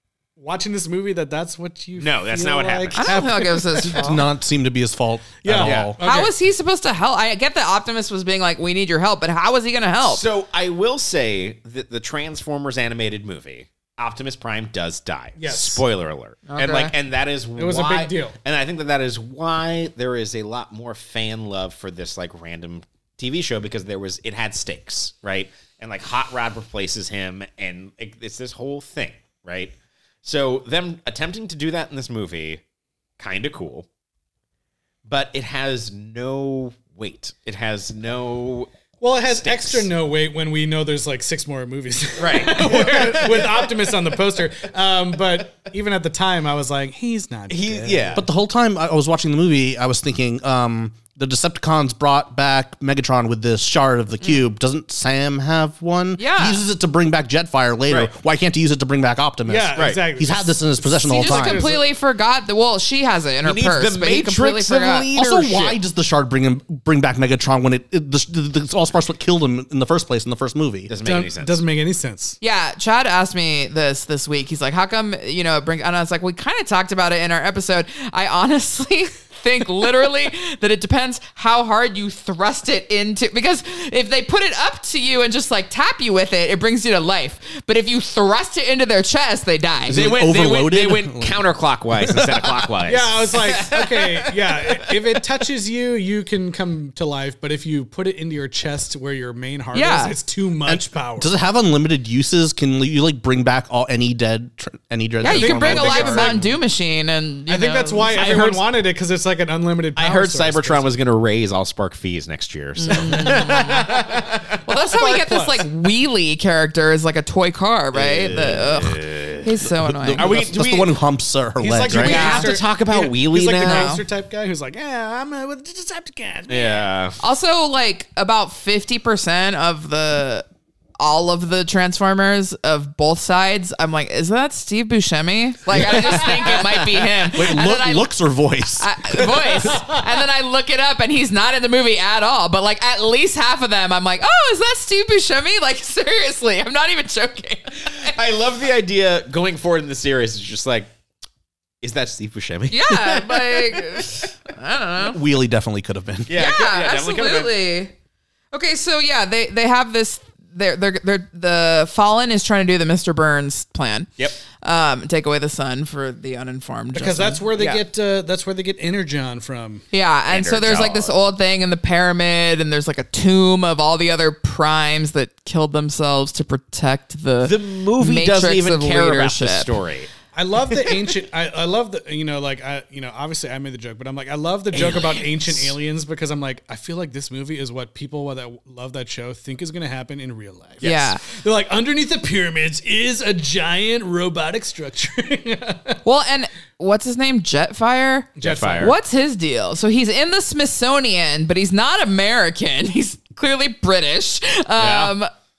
watching this movie that that's what you? No, that's feel not what like? happened. I don't know if it was his fault. did not seem to be his fault Yeah. at Yeah. all. How Okay. was he supposed to help? I get that Optimus was being like, "We need your help," but how was he going to help? So I will say that the Transformers animated movie, Optimus Prime does die. Yes. Spoiler alert. And Okay. like, and that is it was a big deal. And I think that that is why there is a lot more fan love for this like random TV show because there was it had stakes, right? And like Hot Rod replaces him, and it- it's this whole thing, right? So them attempting to do that in this movie, kind of cool, but it has no weight. It has no Well, it has Sticks. extra no weight when we know there's like six more movies right. with Optimus on the poster. Um, but even at the time, I was like, he's not. He good. yeah. But the whole time I I was watching the movie, I was thinking, um, the Decepticons brought back Megatron with this shard of the cube. Doesn't Sam have one? Yeah. He uses it to bring back Jetfire later. Right. Why can't he use it to bring back Optimus? Yeah, Right. exactly. He's had this in his possession the He whole just time. completely forgot that. Well, she has it in her needs purse, the but he completely matrix of forgot. lead- Also, leadership. why does the shard bring him bring back Megatron when it, it the, the, the all sparks what killed him in the first place in the first movie? doesn't make Don't- any sense. doesn't make any sense. Yeah, Chad asked me this this week. He's like, "How come you know?" it Bring and I was like, "We kind of talked about it in our episode." I honestly think literally that it depends how hard you thrust it into because if they put it up to you and just like tap you with it, it brings you to life. But if you thrust it into their chest, they die. they Like went, they went overloaded? they went counterclockwise instead of clockwise. Yeah, I was like, okay, yeah. If it touches you, you can come to life, but if you put it into your chest where your main heart Yeah. is, it's too much power. Does it have unlimited uses? Can you like bring back all any dead tr- any dead? yeah, you Transformer? can bring I think alive a it's Mountain Dew machine, and you I think know, that's why everyone wanted it because it's like an unlimited. Power I heard source, Cybertron was going to raise all Spark fees next year. So Well, that's how we get this like wheelie character is like a toy car, right? The, ugh. He's so annoying. Are we- that's, do that's we- the one who humps her, her He's legs, like right? the Yeah. gangster- Have to talk about he's wheelie like the now? gangster type guy who's like, yeah, I'm uh, with the Decepticons. man." yeah, Also, like about fifty percent of the all of the Transformers of both sides, I'm like, is that Steve Buscemi? Like, I just think it might be him. Wait, And then look, I- looks or voice? I- voice, and then I look it up, and he's not in the movie at all. But like at least half of them, I'm like, oh, is that Steve Buscemi? Like seriously, I'm not even joking. I love the idea going forward in the series. It's just like, is that Steve Buscemi? yeah, like Wheelie definitely could have been. yeah, yeah, definitely could've been. absolutely. Okay, so yeah, they they have this. They're they're they're the fallen is trying to do the Mr. Burns plan. Yep. Um, take away the sun for the uninformed. because Justin. that's where they Yeah. get uh, that's where they get Energon from. Yeah, and so there's like this old thing in the pyramid, and there's like a tomb of all the other primes that killed themselves to protect the The movie matrix doesn't even of care about leadership. the story. I love the ancient. I, I love the you know like I you know obviously I made the joke, but I'm like I love the joke about ancient aliens because I'm like I feel like this movie is what people that love that show think is going to happen in real life. Yeah. they're like underneath the pyramids is a giant robotic structure. Well, and what's his name? Jetfire. Jetfire. What's his deal? So he's in the Smithsonian, but he's not American. He's clearly British. Um,